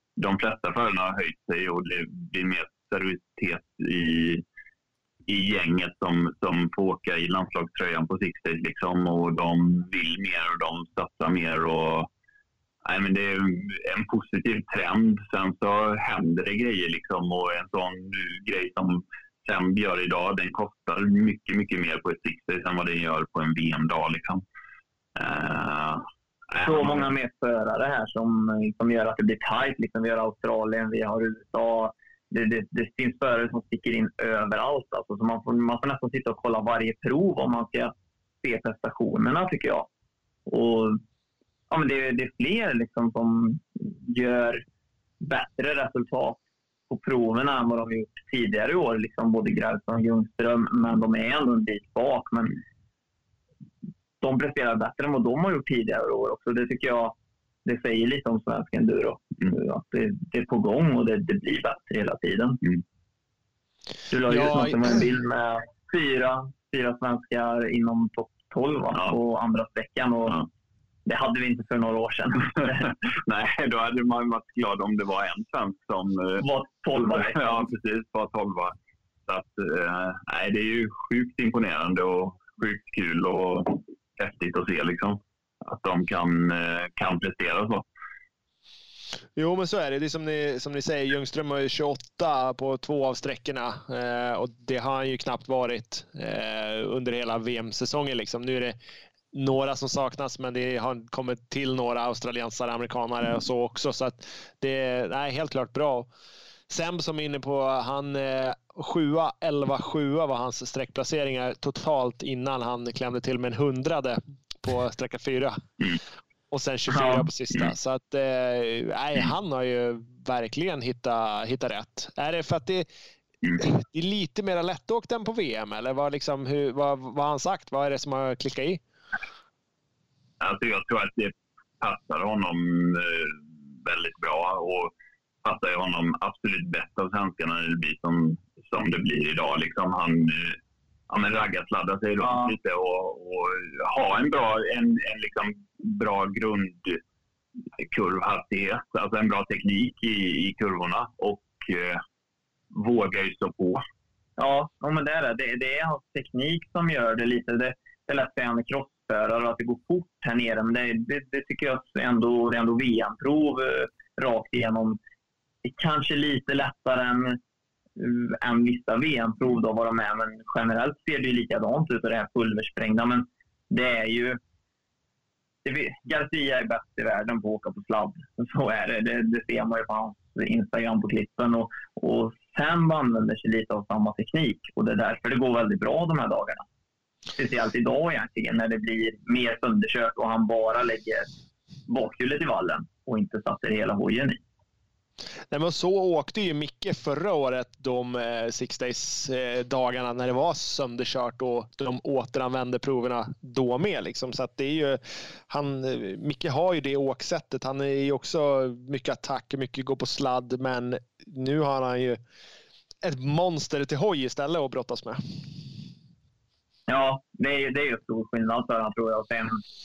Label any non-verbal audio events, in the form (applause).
de flesta förarna har höjt sig och det blir mer seriositet i, i gänget som, som får åka i landslagströjan på Sixdays. Liksom, och de vill mer och de satsar mer. Och, nej, men det är en positiv trend. Sen så händer det grejer. Liksom, och en sån grej som Semb gör idag, den kostar mycket, mycket mer på ett Sixdays än vad den gör på en VM-dag. Liksom. Uh, så många mer förare här som, som gör att det blir tajt. Liksom, vi har Australien, vi har USA. Det, det, det finns förare som sticker in överallt. Alltså, så man, får, man får nästan sitta och kolla varje prov om man ska se prestationerna, tycker jag. Och, ja, men det, det är fler liksom, som gör bättre resultat på proven än vad de gjort tidigare i år. Liksom både Grausson och Ljungström, men de är ändå en bit bak. Men de presterar bättre än vad de har gjort tidigare år också. Det tycker jag det säger lite om svensk enduro. Mm. Att det, det, är på gång och det, det blir bättre hela tiden. Mm. Du la ja, ut en bild med fyra, fyra svenskar inom topp 12 ja. på andra sträckan. Och ja. Det hade vi inte för några år sedan. (laughs) Nej, då hade man varit glad om det var en svensk som eh, var 12 (laughs) Ja, precis. Var 12 Så att, eh, nej, det är ju sjukt imponerande och sjukt kul. Och häftigt att se liksom. Att de kan, eh, kan prestera så. Jo, men så är det. Det är som ni, som ni säger, Ljungström har ju 28 på två av sträckorna eh, och det har han ju knappt varit eh, under hela VM-säsongen. Liksom. Nu är det några som saknas, men det har kommit till några australiensare, amerikanare och så också. Så att det är helt klart bra. Sem som är inne på, han eh, 7 11 7 var hans sträckplaceringar totalt innan han klämde till med en hundrade på sträcka 4. Mm. Och sen 24 Ja. på sista. Så att, eh, nej, han har ju verkligen hittat, hittat rätt. Är det för att det, Mm. det är lite mer lättåkt än på VM? Eller vad, liksom, hur, vad, vad har han sagt? Vad är det som har klickat i? Alltså jag tror att det passar honom eh, väldigt bra och passar honom absolut bäst av svenskarna när det blir som, som det blir idag. Liksom han eh, ja, men raggarsladda sig runt Ja. lite och, och ha en bra, en, en liksom bra grundkurvhastighet. Alltså en bra teknik i, i kurvorna och eh, vågar ju stå på. Ja, men det är det. det. Det är hans teknik som gör det lite. Det, det är lätt för en crossförare och att det går fort här nere. Men det, det, det tycker jag ändå, det är ändå VM-prov eh, rakt igenom. Det är kanske lite lättare än, eh, Eh, än vissa VM-prov då vara med. Men generellt ser det ju likadant ut och det här pulversprängda. Men det är ju... Det, Garcia är bäst i världen på att åka på sladd. (laughs) Så är det. Det, det ser man ju på hans Instagram på klippen. Och, och Sam använder sig lite av samma teknik och det är därför det går väldigt bra de här dagarna. Speciellt idag egentligen när det blir mer sönderkört och han bara lägger bakhjulet i vallen och inte satte hela hojen i. Nej, men så åkte ju Micke förra året de eh, Six Days-dagarna eh, när det var sönderkört och de återanvände proverna då med. Liksom. Så att det är ju, han, eh, Micke har ju det åksättet. Han är ju också mycket attack, mycket gå på sladd, men nu har han ju ett monster till hoj istället att brottas med. Ja, det är ju det är ju stor skillnad för honom tror jag. Sen,